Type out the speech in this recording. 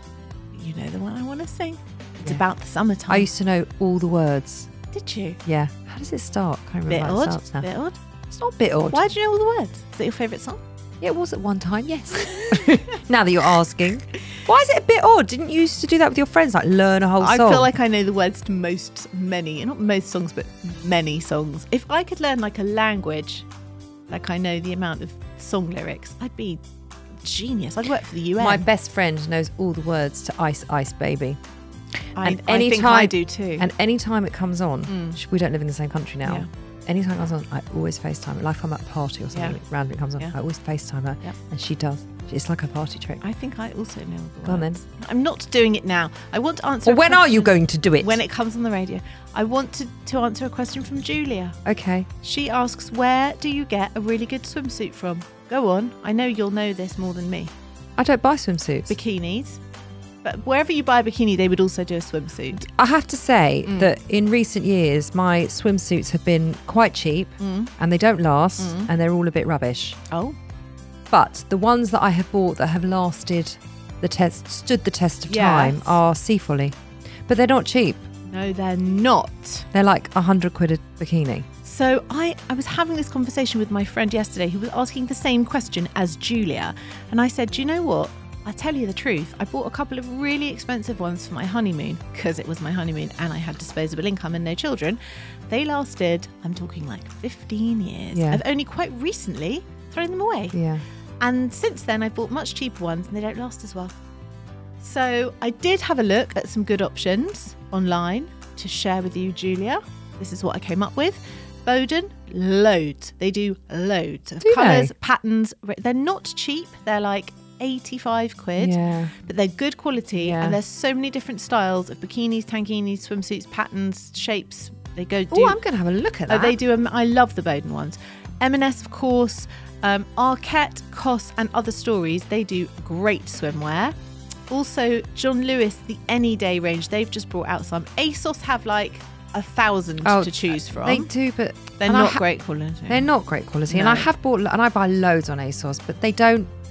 you know the one I want to sing? It's Yeah. about the summertime. I used to know all the words. Did you? Yeah. How does it start? Can't Bit remember how it odd. starts now. Bit odd. It's not a bit odd. Why do you know all the words? Is it your favourite song? Yeah, it was at one time, yes. now that you're asking. Why is it a bit odd? Didn't you used to do that with your friends? Like learn a whole I Oh, song? feel like I know the words to most, many, not most songs, but many songs. If I could learn like a language, like I know the amount of song lyrics, I'd be genius. I'd work for the UN. my best friend knows all the words to Ice Ice Baby. I, and I any think time- I do too. Hmm. And any time it comes on, sh- we don't live in the same country now. Yeah. Anytime it comes on, I always FaceTime. her. Like if I'm at a party or something, Yeah. random it comes on, Yeah. I always FaceTime her. Yeah. And she does. It's like a party trick. I think I also know all the Go on then. words. I'm not doing it now. I want to answer. Well, a when are you question going to do it? When it comes on the radio. I want to, to answer a question from Julia. okay. She asks, Where do you get a really good swimsuit from? Go on. I know you'll know this more than me. I don't buy swimsuits. bikinis. But wherever you buy a bikini, they would also do a swimsuit. I have to say Mm. that in recent years, my swimsuits have been quite cheap Mm. and they don't last and they're all a bit rubbish. Oh, But the ones that I have bought that have lasted the test, stood the test of Yes. time are Sea Folly. But they're not cheap. no, they're not. They're like a 100 quid a bikini. So I, I was having this conversation with my friend yesterday who was asking the same question as Julia. And I said, Do you know what? I tell you the truth, I bought a couple of really expensive ones for my honeymoon because it was my honeymoon and I had disposable income and no children. They lasted, I'm talking like 15 years. Yeah. I've only quite recently thrown them away. Yeah. And since then, I've bought much cheaper ones and they don't last as well. So I did have a look at some good options online to share with you, Julia. This is what I came up with. Bowden, loads. They do loads of Do they? colours, patterns. They're not cheap. They're like 85 quid, Yeah. but they're good quality. Yeah. And there's so many different styles of bikinis, tankinis, swimsuits, patterns, shapes. They go do Oh, I'm going to have a look at Oh, that. they do. Um, I love the Bowden ones. M&S, of course, um, Arquette, Cos, and other stories. They do great swimwear. Also, John Lewis, the Any Day range. They've just brought out some. ASOS have like a thousand to choose from. Oh, uh, They do, but They, are and I not ha- great quality. They're not great quality, and No. I have bought lo- and I buy loads on ASOS, but they don't